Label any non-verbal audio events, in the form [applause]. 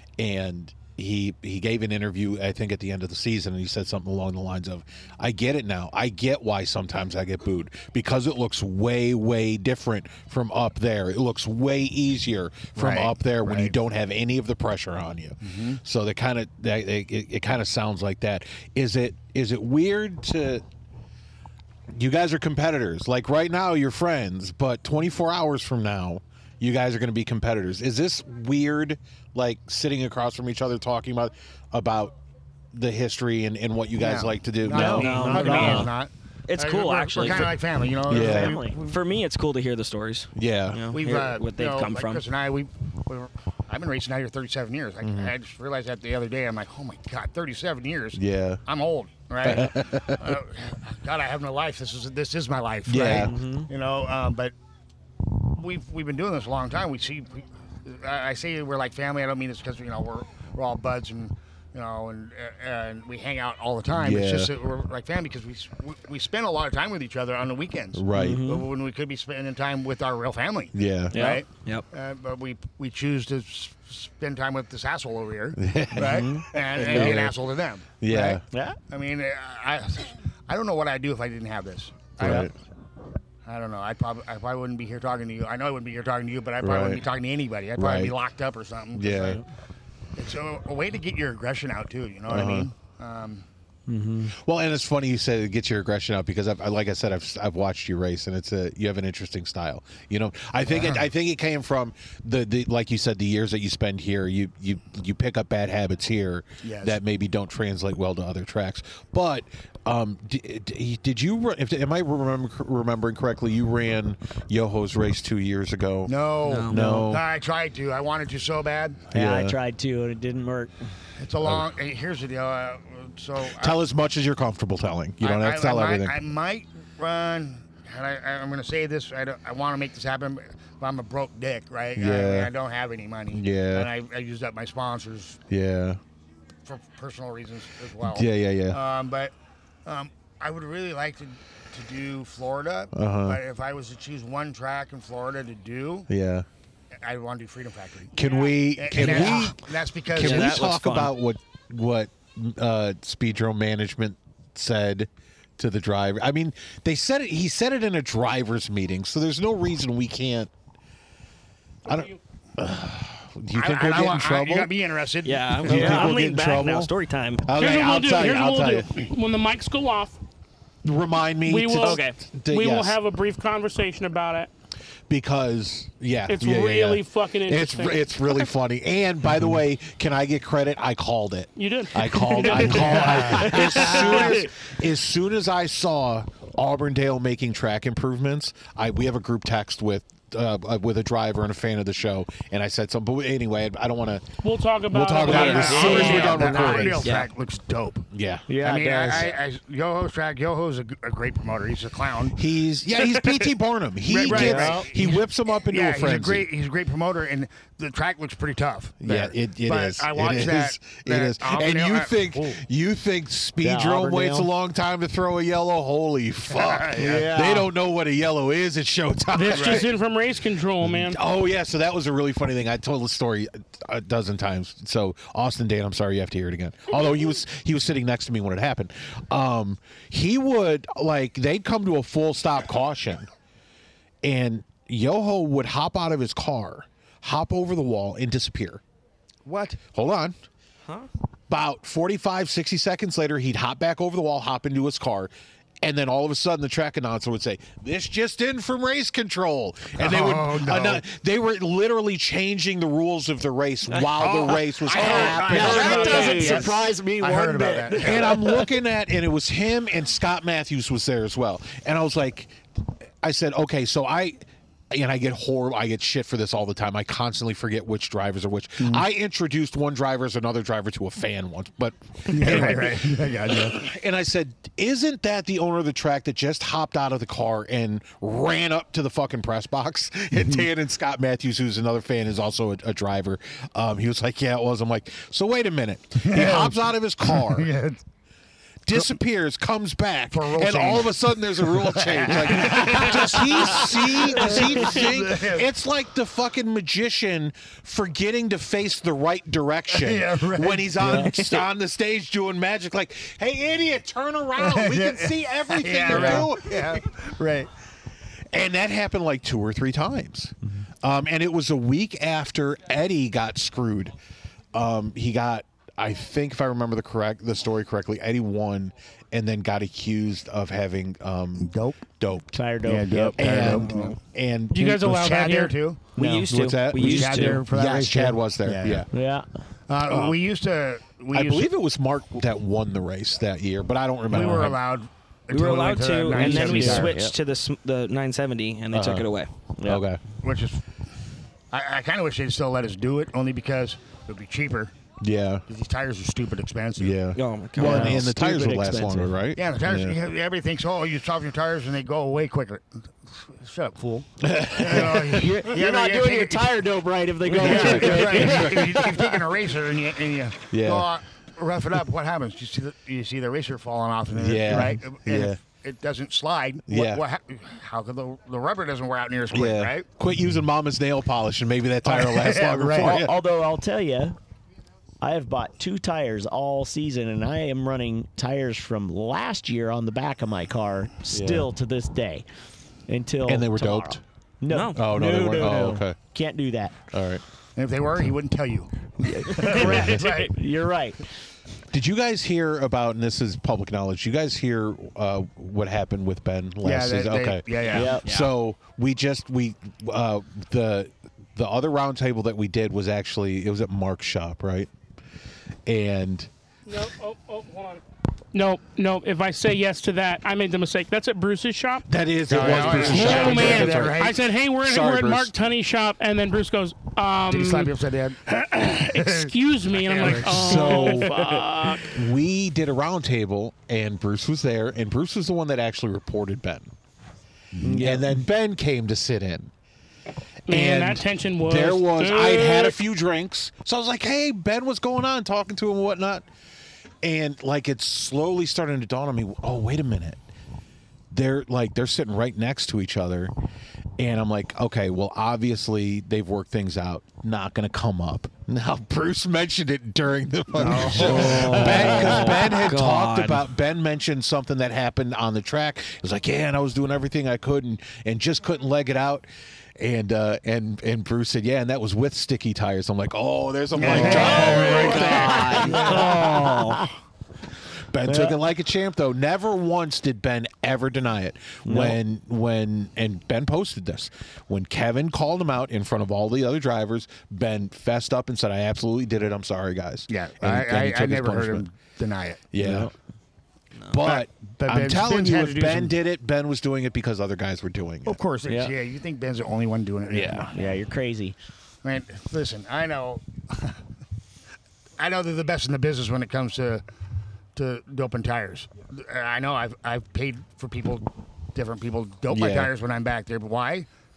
and he he gave an interview I think at the end of the season and he said something along the lines of I get it now. I get why sometimes I get booed because it looks way way different from up there. It looks way easier from Right, up there when you right. Mm-hmm. don't have any of the pressure on you. So they kind of that it, it kind of sounds like that. Is it is it weird to you guys are competitors. Like right now, you're friends, but 24 hours from now, you guys are going to be competitors. Is this weird? Like sitting across from each other, talking about about the history and, and what you guys No. like to do. Not No, to me. No, not to no. me, it's not. It's Uh, cool, we're, actually. We're kind For- of like family, you know. Yeah. Family. For me, it's cool to hear the stories. yeah, You know, We've hear uh, what you they've know, come like from. Chris and I, we, we were, I've been racing out here 37 years. I, I just realized that the other day. I'm like, oh my god, 37 years. yeah, I'm old, right? Uh, God, I have no life. This is this is my life, Yeah. right? You know, um, but we've we've been doing this a long time. We see, we, I I say we're like family. I don't mean it's because you know we're we're all buds and you know and uh, and we hang out all the time. It's Yeah. just that we're like family because we, s- we we spend a lot of time with each other on the weekends, right, But When we could be spending time with our real family, yeah, Yeah. right? Yep. Uh, but we we choose to s- spend time with this asshole [laughs] over here, right? And, and be an asshole to them, Mm-hmm. Yeah. right? Yeah. I mean, uh, I I don't know what I'd do if I didn't have this. I Right. don't, I don't know. I probably I probably wouldn't be here talking to you. I know I wouldn't be here talking to you, but I probably Right. wouldn't be talking to anybody. I'd probably be Right. locked up or something. 'cause, Yeah. like, it's a, a way to get your aggression out too. You know Uh-huh. what I mean? Um, Well, and it's funny you said it gets your aggression out because, I've, I- like I said, I've, I've watched you race, and it's a you have an interesting style. You know, I think Uh-huh. it, I think it came from the, the like you said the years that you spend here. You you you pick up bad habits here Yes. that maybe don't translate well to other tracks. But um, did, did you ru- if am I remember, remembering correctly? You ran Yoho's race two years ago. no, No. No. I tried to. I wanted to so bad. Yeah, I Yeah. tried to, and it didn't work. It's a long. eh, Here's the deal. Uh, so I- Oh. Tell as much as you're comfortable telling. You don't I, have to tell I, I everything. Might, I might run, and I, I, I'm going to say this. I, don't- I want to make this happen, but I'm a broke dick, right? I- I, Yeah. don't have any money. Yeah. And I, I used up my sponsors yeah, for personal reasons as well. yeah, yeah, yeah. Um, but um, I would really like to, to do Florida. But if I was to choose one track in Florida to do, Uh-huh. yeah, I want to do Freedom Factory. Can we? And- Can we? and that's, That's because Can we that looks talk fun. about what what uh, Speedro management said to the driver? I mean, they said it. He said it in a drivers' meeting, so there's no reason we can't. I don't. Do you I- think I- we'll I get in want- I- trouble? You got me interested. Yeah, [laughs] I'm, think yeah, I'm we'll get leaning in back now. trouble? Story time. Okay, Here's what I'll we'll do. tell you. Here's I'll what we'll tell do. When the mics go off, you. Remind me. we to- will. Okay. to- we will yes, have a brief conversation about it. because yeah, It's yeah, yeah, yeah. really fucking It's interesting. it's really funny. And by [laughs] the way, can I get credit? I called it. You did. [laughs] I called. I called. I, [laughs] as, soon [laughs] as, as soon as I saw Auburndale making track improvements, I we have a group text with uh, uh, with a driver and a fan of the show, and I said something. But anyway, I, I don't want to. We'll talk about. We'll talk it. about when it we're as done. soon as we're Yeah, done that recording. Unreal Yeah. track looks dope. Yeah. Yeah, I mean, it does. I, I, I, Yoho's track. Yoho's a, g- a great promoter. He's a clown. He's yeah he's [laughs] PT Barnum. He Right, right, gets right. he whips him up into yeah, a he's frenzy. a great. He's a great promoter, and the track looks pretty tough. Yeah, there. it, it but is. I It watched is. that. It that is. And Auburndale- you I- think Ooh. you think Yeah, Speedrome waits a Auburndale. long time to throw a yellow? [laughs] Holy fuck! Yeah. They don't know what a yellow is at showtime. This just in from race control, man. Oh yeah, so that was a really funny thing. I told the story a dozen times. So Austin Dane, I'm sorry you have to hear it again. Although he was he was sitting next to me when it happened. Um, he would like they'd come to a full stop caution, and Yoho would hop out of his car, hop over the wall, and disappear. What? Hold on. Huh? About 45, 60 seconds later, he'd hop back over the wall, hop into his car. And then all of a sudden, the track announcer would say, "This just in from race control," and they would. Oh, no. anno- [laughs] they were literally changing the rules of the race while [laughs] the race was Oh, I heard- I happening. heard that about doesn't that. surprise me I one heard about bit. [laughs] that. [laughs] and I'm looking at, and it was him and Scott Matthews was there as well. And I was like, I said, okay, so I, and I get horrible, I get shit for this all the time. I constantly forget which drivers are which. Mm-hmm. I introduced one driver as another driver to a fan once, but [laughs] Yeah, right, right. [laughs] I got you. [clears throat] and I said, "Isn't that the owner of the track that just hopped out of the car and ran up to the fucking press box?" [laughs] And Dan and Scott Matthews, who's another fan, is also a, a driver. Um, he was like, "Yeah, it was." I'm like, "So wait a minute." He hops out of his car, [laughs] Yeah. disappears, comes back, For a and rule all change. of a sudden there's a rule change. Like, does he see? Does [laughs] he think? It's like the fucking magician forgetting to face the right direction [laughs] Yeah, right. when he's on [laughs] on the stage doing magic. Like, hey, idiot, turn around. We can see everything [laughs] Yeah, you're right. doing. Yeah, right. And that happened like two or three times. Um, and it was a week after Eddie got screwed. Um, he got, I think, if I remember the correct the story correctly, Eddie won and then got accused of having um, Dope. doped. Tire dope. Yeah, dope. Tire And, dope. and Do you guys allow Was Chad that there here? too? We No. used to. What's that? We Was used Chad to. there for that yes, race, Chad too? was there. Yeah. Yeah. Yeah. Uh, we used to. We Oh. I used believe it was Mark that won the race that year, but I don't we remember. were allowed. We were allowed to, and then we 970 tire, switched yep. to the, sm- the 970, and they took Uh-huh. it away. Okay. which is I, I kind of wish they'd still let us do it, only because it would be cheaper. Yeah. 'cause These tires are stupid expensive. Yeah. Oh, my God. Well, and, and the Stupid tires would last expensive. longer, right? Yeah, the tires. Everything. So oh, you soften your tires and they go away quicker. Shut [laughs] up, fool. You know, you- You're you- not you- doing you- your tire dope right if they go. Yeah, too [laughs] quick. right. if, you, if you've taken a racer and you, and you Yeah. go out, rough it up, what happens? You see the you see the racer falling off, and then- Yeah. right, And Yeah. if it doesn't slide. What, Yeah. what hap- how could the, the rubber doesn't wear out near as quick, Yeah. right? Mm-hmm. Quit using mama's nail polish and maybe that tire will [laughs] last longer Right. for Al- you. Although I'll tell you, I have bought two tires all season, and I am running tires from last year on the back of my car still to this day. Until And they were tomorrow. doped? No. No. Oh, no, they weren't. Oh, okay. Can't do that. All right. And if they were, he wouldn't tell [laughs] you. [laughs] Right. You're right. Did you guys hear about? And this is public knowledge. You guys hear uh, what happened with Ben Yeah, last they- season? they- okay. Uh, yeah, yeah. Yep. So we just we uh, the the other roundtable that we did was actually it was at Mark's shop, right? And No, oh, oh, hold on. No, no. If I say yes to that, I made the mistake. That's at Bruce's shop. that is it yeah, was yeah. Bruce's shop. Oh Yeah, man! that's right. I said, "Hey, we're in, Sorry, we're at Bruce. Mark Tunney's shop," and then Bruce goes, Did he slap um, you upside the head? "Excuse me," and I'm like, [laughs] "Oh, [laughs] So- fuck." we did a roundtable and Bruce was there and Bruce was the one that actually reported Ben. Mm-hmm. And then Ben came to sit in. Man, that tension was. there was I thick. had a few drinks. So I was like, hey, Ben, what's going on? Talking to him and whatnot. And like it's slowly starting to dawn on me, oh, wait a minute. They're like they're sitting right next to each other. And I'm like, okay, well, obviously they've worked things out. Not going to come up. Now, [laughs] Bruce mentioned it during the fucking show. Ben, [laughs] 'cause ben had talked God. about, Ben mentioned something that happened on the track. He was like, yeah, and I was doing everything I could and, and just couldn't leg it out. And uh, and and Bruce said, yeah, and that was with sticky tires. I'm like, oh, there's a mic drop right there. Ben took it like a champ, though. Never once did Ben ever deny it. When when and Ben posted this when Kevin called him out in front of all the other drivers. Ben fessed up and said, "I absolutely did it. I'm sorry, guys." Yeah, and, I, he- and he I, took I his never heard punishment. him deny it. Yeah. But, But I'm Ben- telling Ben's you, had if to do Ben some- did it, Ben was doing it because other guys were doing it. Of course, it's, Yeah. yeah. You think Ben's the only one doing it? Yeah. Yeah, you're crazy. Man, listen, I know, [laughs] I know they're the best in the business when it comes to to doping tires. I know I've I've paid for people, different people dope my Yeah. tires when I'm back there. But why?